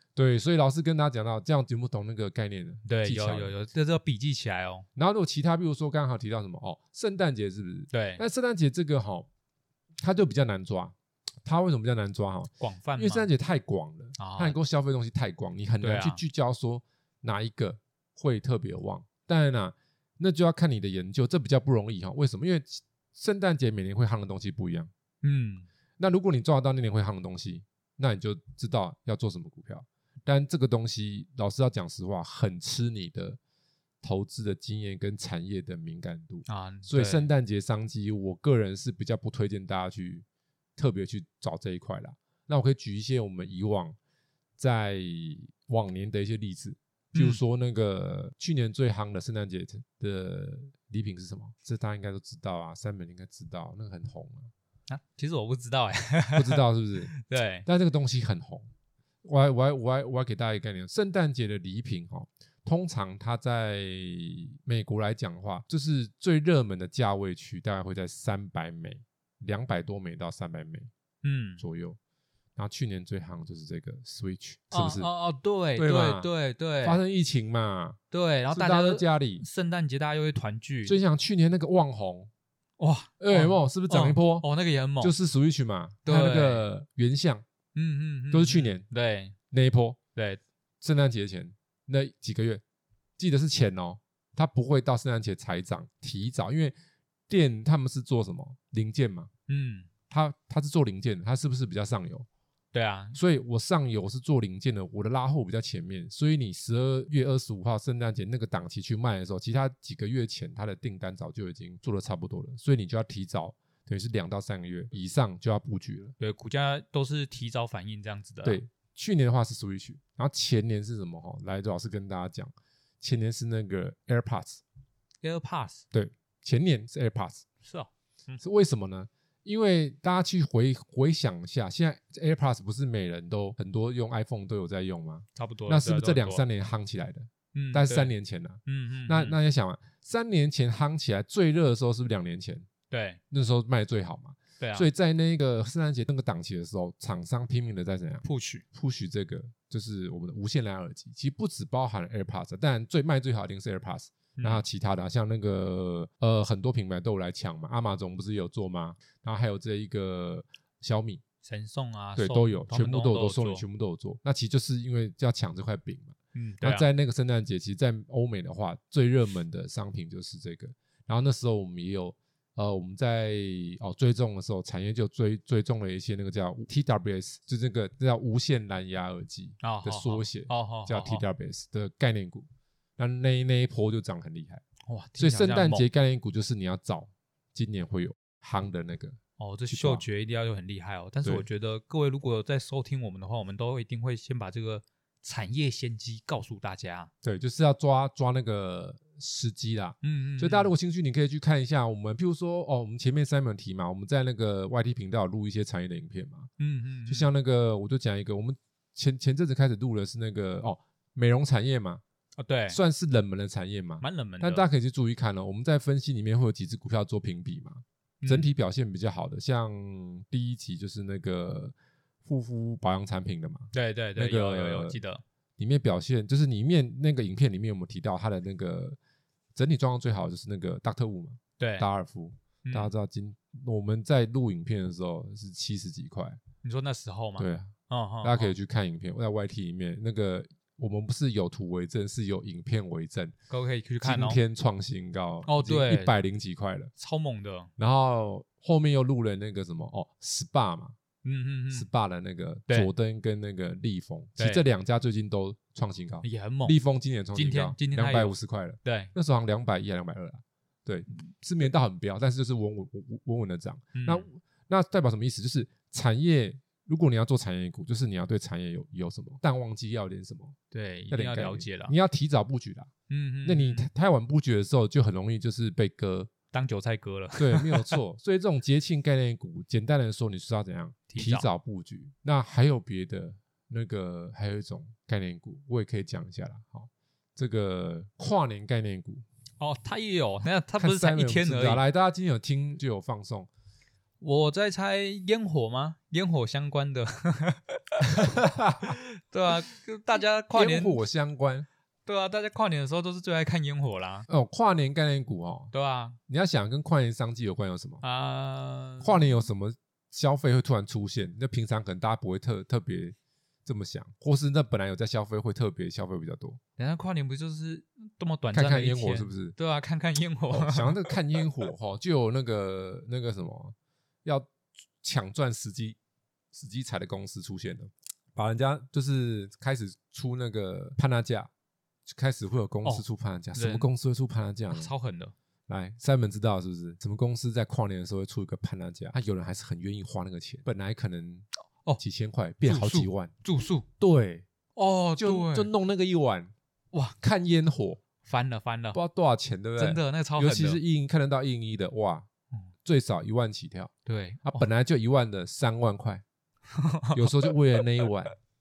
对，所以老师跟大家讲到，这样听不懂那个概念的对，技有巧有。有，这是要笔记起来哦。然后如果其他，比如说刚好提到什么哦，圣诞节是不是？对，但圣诞节这个哈，它就比较难抓。它为什么比较难抓哈？广泛因为嘛圣诞节太广了，啊它能够消费的东西太广，你很对难啊去聚焦说哪一个会特别旺。当然啦、那就要看你的研究，这比较不容易哈、为什么？因为圣诞节每年会夯的东西不一样。嗯，那如果你抓得到那年会夯的东西，那你就知道要做什么股票。但这个东西，老师要讲实话，很吃你的投资的经验跟产业的敏感度。啊，所以对圣诞节商机，我个人是比较不推荐大家去特别去找这一块啦。那我可以举一些我们以往在往年的一些例子，比如说那个去年最夯的圣诞节的礼品是什么？这大家应该都知道啊，三本应该知道，那个很红啊，啊，其实我不知道哎， 不知道是不是？对，但这个东西很红，我还我还我还我还给大家一个概念，圣诞节的礼品哈、哦，通常它在美国来讲的话，就是最热门的价位区大概会在三百美、两百多美到三百美嗯，左右。然后去年最夯就是这个 Switch，是哦不是？哦哦，对对对嘛对对，发生疫情嘛，对，然后是大大家家都在家里圣诞节大家又会团聚，所以想去年那个旺红，哇，哎、有没有是不是涨一波？哦，那个也很猛，就是是 Switch 嘛，它那个原像嗯嗯嗯，都是去嗯年对那一波，对圣诞节前那几个月，记得是前哦，它不会到圣诞节才涨，提早，因为店他们是做什么零件嘛，嗯它它是做零件的，它是不是比较上游？对啊，所以我上游是做零件的，我的拉货比较前面，所以你十二月二十五号圣诞节那个档期去卖的时候，其他几个月前它的订单早就已经做的差不多了，所以你就要提早，等于是两到三个月以上就要布局了。对，股价都是提早反应这样子的，啊对，，去年的话是 Switch，然后前年是什么哈？来，周老师跟大家讲，前年是那个 AirPods， AirPods 前年是 AirPods，是哦，是为什么呢？因为大家去回回想一下，现在 AirPods 不是每人都很多用 iPhone 都有在用吗？差不多了。那是不是对啊这两三，对啊年夯起来的？对啊嗯，大概三对，年前了、嗯嗯，那嗯那你想啊，三年前夯起来最热的时候是不是两年前？对那时候卖的最好嘛，对啊，所以在那个圣诞节那个档期的时候，厂商拼命的在怎样 push push 这个，就是我们的无线蓝牙耳机。其实不只包含 AirPods，当然最卖最好的一定是 AirPods，嗯然后其他的啊、像那个呃很多品牌都有来抢嘛，阿玛总不是也有做吗？然后还有这一个小米，神送啊，对，送都有，他全们部都都有，做送你全部都有做。那其实就是因为要抢这块饼嘛。嗯，对那啊，在那个圣诞节，其实，在欧美的话，最热门的商品就是这个。然后那时候我们也有，呃，我们在哦追踪的时候，产业就追追踪了一些那个叫 TWS，就这个这叫无线蓝牙耳机哦的好缩写，好好叫好好 TWS 的概念股。那那那一波就涨得很厉害，哦哇，听所起来以好圣像诞很节猛概念股就是你要找今年会有夯的那个。哦，这去嗅抓觉一定要就很厉害哦。但是对我觉得各位如果有在收听我们的话，我们都一定会先把这个产业先机告诉大家。对，就是要抓抓那个时机啦。嗯嗯，所以大家嗯如果兴趣，你可以去看一下我们，譬如说哦，我们前面 Simon 提嘛，我们在那个 YT 频道有录一些产业的影片嘛，嗯嗯，就像那个我就讲一个，我们前前阵子开始录的是那个哦美容产业嘛，哦对，算是冷门的产业嘛，蛮冷门的，但大家可以去注意看哦，我们在分析里面会有几只股票做评比嘛，整嗯体表现比较好的，像第一集就是那个护肤保养产品的嘛，对对那对，有个有有记得，里面表现就是里面那个影片里面我们提到它的那个整体状况最好的就是那个大特务嘛。对，达尔夫，嗯大家知道今我们在录影片的时候是七十几块，你说那时候嘛，对，嗯，嗯大家可嗯以去看影片，在 YT 里面那个我们不是有图为证，是有影片为证。各位可以去看今哦，天创新高哦对一百零几块了。超猛的，然后后面又录了那个什么哦，SPA 嘛、嗯嗯 s 嗯， p a 的那个对佐登跟那个立丰，其对实这两家最近都创新高。也很猛，立丰今年创新今高，天今天它两有百五十块了。对，那时候好像两百一还两百二啊，对，是没到很飙，但是就是稳稳稳稳稳的涨。嗯那那代表什么意思？就是产业，如果你要做产业股，就是你要对产业有有什么淡旺季要点什么，对，一定要点要概了念解了，你要提早布局啦。嗯嗯，那你嗯太太晚布局的时候，就很容易就是被割。当韭菜割了，对，没有错。所以这种节庆概念股，简单来说，你是要怎样提提早早布局？那还有别的那个，还有一种概念股，我也可以讲一下啦。好，这个跨年概念股，哦，他也有，那他看不是才 Simon 一天知不而知道已，来，大家今天有听就有放送，我在猜烟火吗？烟火相关的， 对啊，就大家跨年烟，火相关对啊，大家跨年的时候都是最爱看烟火啦，哦。跨年概念股哦，对啊，你要想跟跨年商机有关有什么？啊，跨年有什么消费会突然出现？那平常可能大家不会特特别这么想，或是那本来有在消费会特别消费比较多，等一下跨年不就是这么短看暂的看一烟火天是不？是？对啊，看看烟火， 哦、想要那个看烟火哈、哦，就有那个那个什么要抢赚时机时机财的公司出现了，把人家就是开始出那个判那价，就开始会有公司哦出判那价，什人么公司会出判那价呢？ 超狠的，来，三门知道是不是？什么公司在跨年的时候会出一个判那价？啊，有人还是很愿意花那个钱，本来可能哦几千块变好住几宿万，住宿对，哦，就就对弄那个一晚，哇，看烟火，翻了翻了不知，道多少钱，对不对？真的那个超狠尤的，其是一营看得到一营一的，哇嗯，最少一万起跳，对啊，哦 本来就一万的三万块，有时候就为了那一晚，